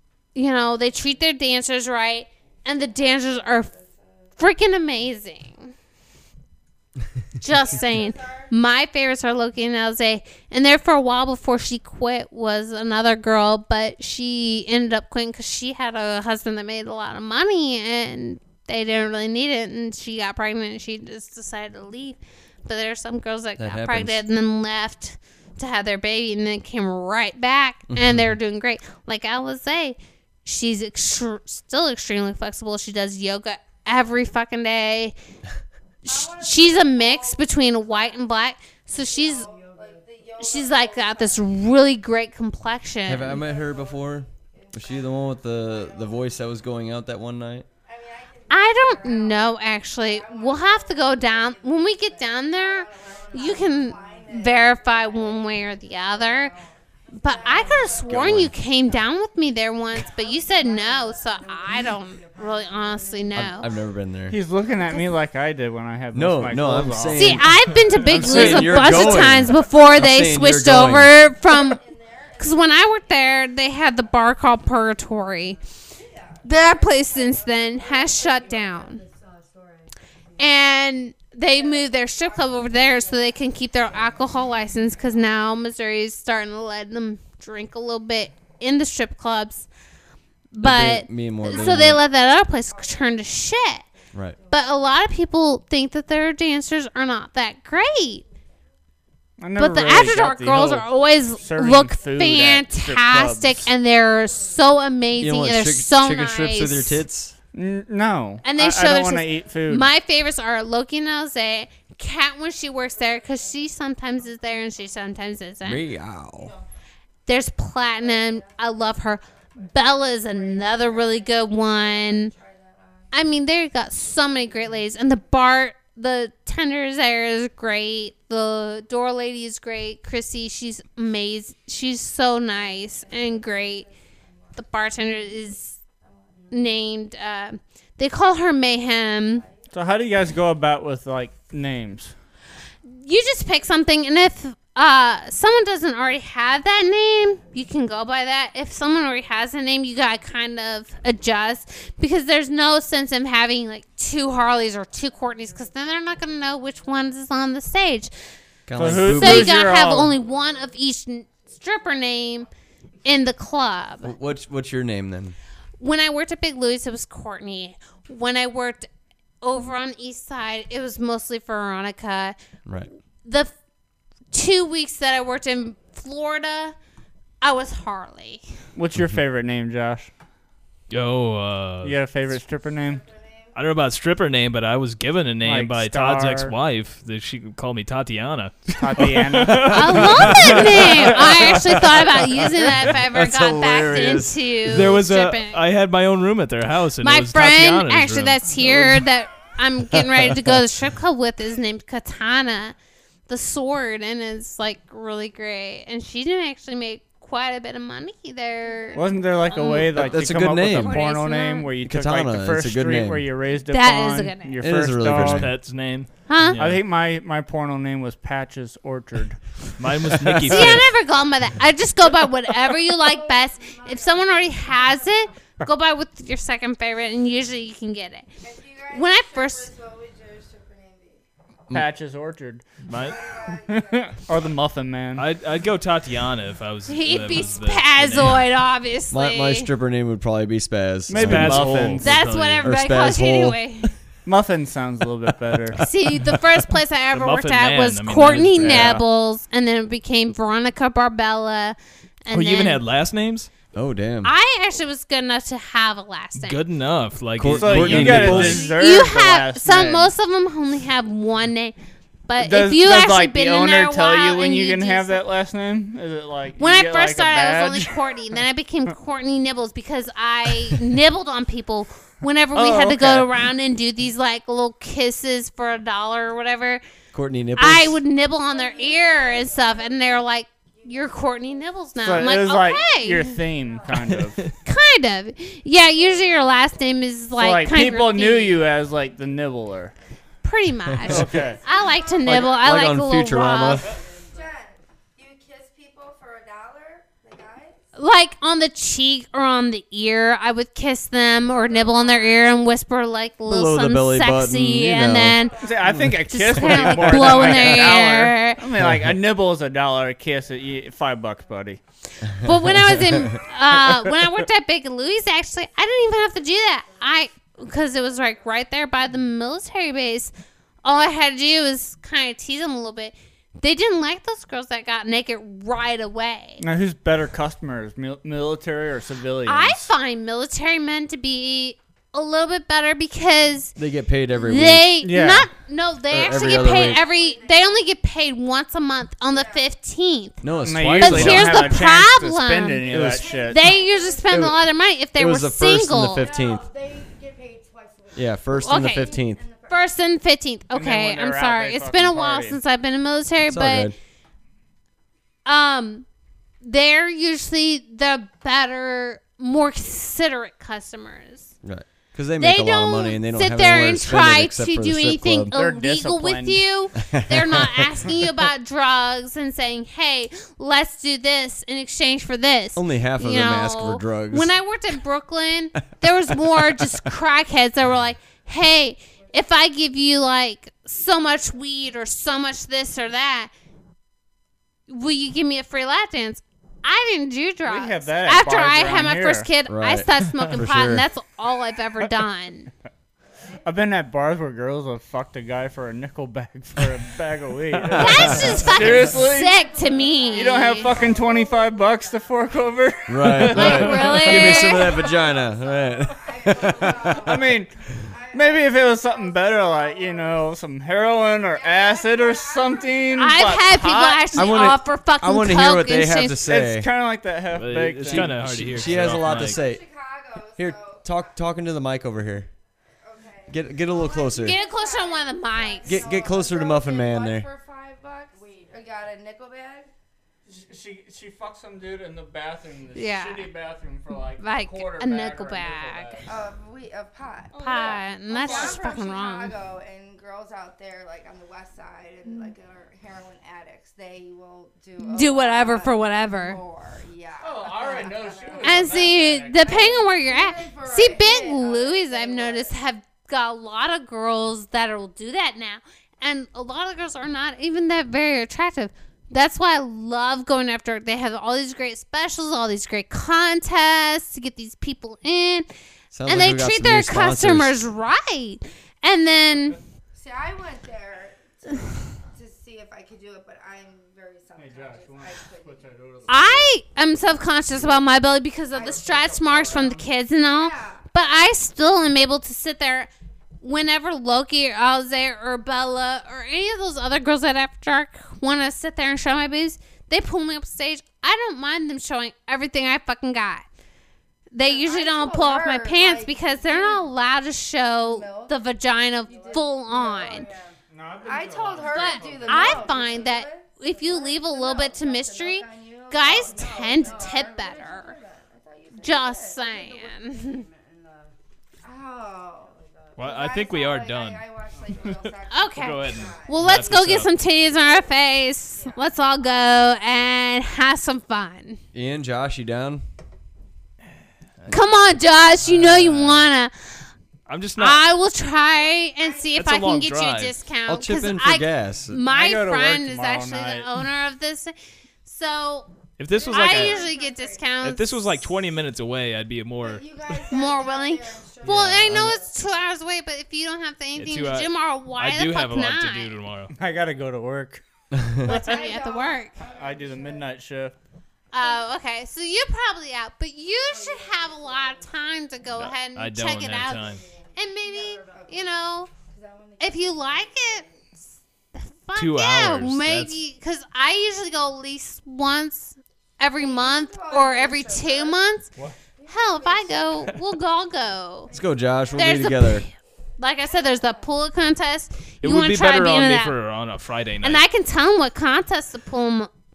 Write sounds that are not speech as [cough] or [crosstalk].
you know, they treat their dancers right and the dancers are freaking amazing. Just saying. My favorites are Loki and Elze. And there for a while before she quit was another girl, but she ended up quitting because she had a husband that made a lot of money and they didn't really need it. And she got pregnant and she just decided to leave. But there are some girls that, That got happens. pregnant and then left to have their baby and then came right back and they were doing great. Like Elze, she's extr still extremely flexible. She does yoga every fucking day she's a mix between white and black. So she's she's like got this really great Have I complexion. met her before? Was she the one with the the voice that was going out that one night? I don't know actually. We'll have to go down when we get down there. You can verify one way or the other. But I could have sworn you came down with me there once, but you said no, so I don't really honestly know. I've never been there. He's looking at me like I did when I had No, most of my no, clothes I'm off. saying- See, I've been to Big Liz saying a you're bunch of going. times before saying they you're switched going. over from. Because when I worked there, they had the bar called Purgatory. That place since then has shut down. And they moved their strip club over there so they can keep their alcohol license because now Missouri is starting to let them drink a little bit in the strip clubs. But me and more so they let that other place turn to shit. right. But a lot of people think that their dancers are not that great. I never But the really After got Dark the girls whole- are always serving look food at strip fantastic clubs. and they're so amazing You know what? and they're chick- so chicken nice. strips with your tits. N- no. And they I, show I their don't want to sis- eat food. My favorites are Loki and Jose, Cat when she works there because she sometimes is there and she sometimes isn't. Meow. There's Platinum. I love her. Bella's another really good one. I mean, they got so many great ladies, and the bar, the tenders there is great. The door lady is great. Chrissy, she's amazing. She's so nice and great. The bartender is named. Uh, they call her Mayhem So how do you guys go about with like names? you just pick something and if uh someone doesn't already have that name you can go by that if someone already has a name you gotta kind of adjust because there's no sense in having like two harleys or two courtneys because then they're not gonna know which ones is on the stage Kind So of who- like so you Who's gotta your, have um, only one of each n- stripper name in the club Boo- What's what's your name then? when I worked at Big Louis, it was Courtney. When I worked over on East Side, it was mostly Veronica. Right. The f- two weeks that I worked in Florida, I was [laughs] Harley. [laughs] What's your favorite name, Josh? Oh, uh, You got a favorite [laughs] stripper name? I don't know about stripper name, but I was given a name Like by Star. Todd's ex-wife. That she called me Tatiana. Tatiana. I love that [laughs] name. I actually thought about using that if I ever That's got hilarious. back into There was a. stripping. I had my own room at their house, and it my was friend Tatiana's actually room. that's here that I'm getting ready [laughs] to go to the strip club with is named Katana, the sword, and it's like really great. And she didn't actually make quite a bit of money there. Wasn't there like Mm. a way like that's you a come good up name. with a What is porno that? name where you took like Katana, the it's first a good street name. where you raised up That is a on good name. your It is a first really good dog? name. pet's name. Huh? Yeah. I think my my porno name was Patches [laughs] Orchard. Mine was Nikki. [laughs] See, Fitz. I never go by that. I just go by whatever you like best. If someone already has it, go by with your second favorite, and usually you can get it. If you guys When I were first- strippers, what would your stripper name be? Patches Orchard. Mine- Or the Muffin Man. I'd, I'd go Tatiana if I was. [laughs] He'd that be was the- the name. spazoid, obviously. My, my stripper name would probably be Spaz. Maybe Um, Spaz Muffins. Hole. That's what everybody calls you spazhole. anyway. Muffin sounds a little bit [laughs] better. See, the first place I ever worked Muffin at Man, was I mean, that Courtney is- Yeah. Nebbles, and then it became Veronica Barbella. And Oh, you even then had last names? Oh damn. I actually was good enough to have a last name. Good enough. Like Court- So Courtney you gotta Nichols. uh, deserve you the have last some. name. Most of them only have one name, but Does, if you does actually like been the in there owner a tell while you when and you can do have some- that last name? Is it like When you I get, first like, a started, I was only [laughs] badge? Courtney. Then I became Courtney Nibbles because I nibbled on people whenever we Oh, had to okay. go around and do these like little kisses for a dollar or whatever. Courtney Nipples. I would nibble on their ear and stuff, and they're like, "You're Courtney Nibbles now." So I'm it like, was "Okay, like your theme, [laughs] kind of. so kind of." Yeah, usually your last name is like, like kind of people your knew theme. you as like the nibbler. pretty much. [laughs] Okay. I like to nibble. I like, like on a little Futurama. rough. Jen, you kiss people for a dollar, the guys? Like on the cheek or on the ear, I would kiss them or nibble on their ear and whisper like a little Below the something belly button, sexy, you and know. then See, I think a kiss just would be kind of more like than blow in like a dollar. their ear. I mean, like a nibble is a dollar. A kiss, it- you- five bucks, buddy. But when I was [laughs] in, uh, when I worked at Big Louis, actually, I didn't even have to do that. I, because it was like right there by the military base. All I had to do was kind of tease them a little bit. They didn't like those girls that got naked right away. Now, who's better customers, mil- military or civilians? I find military men to be a little bit better because They get paid every week. they Yeah. not no they Or every actually get other paid week. every they only get paid once a month on the 15th No, it's And they twice. usually But don't here's have the a chance To spend problem. any It of was- that shit. they usually spend wa- a lot of money if they it were was the first single and the fifteenth. They get paid twice a week. Yeah, first and the Okay. fifteenth. First and fifteenth. then when Okay, they're I'm out, sorry. they It's been a fucking while party. since I've been in military, It's all but good. um, they're usually the better, more considerate customers. Right. Because they make they a lot don't of money and they don't sit have there anywhere and to spend it try except to for do the strip anything club. They're illegal with disciplined. you. They're [laughs] not asking you about drugs and saying, "Hey, let's do this in exchange for this." Only half of you them ask for know, drugs. When I worked in Brooklyn, there was [laughs] more just crackheads that were like, "Hey, if I give you like so much weed or so much this or that, will you give me a free lap dance?" I didn't do drugs. have that at After bars I around had my here. first kid, I Right. stopped smoking For pot, sure. and that's all [laughs] I've ever done. I've been at bars where girls have fucked a guy for a nickel bag for a bag of [laughs] weed. That's just fucking Seriously? sick to me. you don't have fucking twenty five bucks to fork over. [laughs] right, Like right. really? Give me some of that vagina. [laughs] Right. I mean, maybe if it was something better, like you know, some heroin or acid or something. I've but had people pot, actually I wanna- offer fucking I want to coke hear what they and have shit. to say. It's kind of like that half But baked. it's kind of hard to hear. She has a lot to Like, say. Chicago, Here, so, talk talking to the mic over here. okay. Get get a little closer. Get it closer on one of the mics. Get get closer to Muffin Man there. For five bucks, I got a nickel bag. She she fucked some dude in the bathroom, the Yeah. shitty bathroom for like, Like, a quarter a back nickel or a back. nickel back. of we of pot. Pie, and Oh, that's Yeah, just I'm from fucking wrong. Chicago, and girls out there, like on the west side, and like are heroin addicts. They will do a Mm. Do whatever lot for whatever. More. Yeah. Oh, I already [laughs] know she was. And see, depending on where you're Even for at, see, a Big hit, uh, Louis, I've they noticed, have got a lot of girls that will do that now. And a lot of girls are not even that very attractive. That's why I love going after. They have all these great specials, all these great contests to get these people in, Sounds and like we they got treat some new their sponsors. customers right. And then, See, I went there to, to see if I could do it, but I'm very Hey self-conscious. Josh, you want I to couldn't. switch that over? to- I am self conscious about my belly because of the stretch marks from the kids and all. Yeah. But I still am able to sit there whenever Loki or Alze or Bella or any of those other girls at After Dark want to sit there and show my boobs. They pull me up stage. I don't mind them showing everything I fucking got. They usually don't told pull off my her, pants like, because they're not allowed to show Milk. the vagina full on. No, I've been I to a told lot. her But to do the I milk. find that if you leave a little bit to mystery, guys tend to tip better. Just saying. [laughs] Oh. Well, I think we are done. I, I watched, [laughs] like, real sex. Okay. Go ahead. and- Well, let's Wrap go this get up. some titties on our face. Let's all go and have some fun. Ian, Josh, you down? Come on, Josh. You know you Uh, wanna. I'm just not. I will try and see if That's a I can long get you a drive. discount. I'll chip 'cause in for I- [laughs] gas. My I go to work friend is tomorrow actually night. the owner of this, so if this was like I a- usually get discounts. if this was like 20 minutes away, I'd be more. You guys gotta more get out willing. there and show Well, them. I know it's two hours away, but if you don't have anything two to hou- do tomorrow, why I do the fuck have a lot not? to do tomorrow. I gotta go to work. What time you have to work? I do the midnight shift. Oh, okay. So you're probably out, but you should have a lot of time to go ahead and I don't check it have out, time. and maybe you know 'Cause I wanna if you like it. Fuck Two yeah, hours, maybe because I usually go at least once every month or every two months. Hell, if I go, we'll [laughs] all go. Let's go, Josh. We'll There's be a- [laughs] together. Like I said, there's the pool contest. It You would wanna be try better being on in me that- for on a Friday night. And I can tell them what contests to pull, 'em-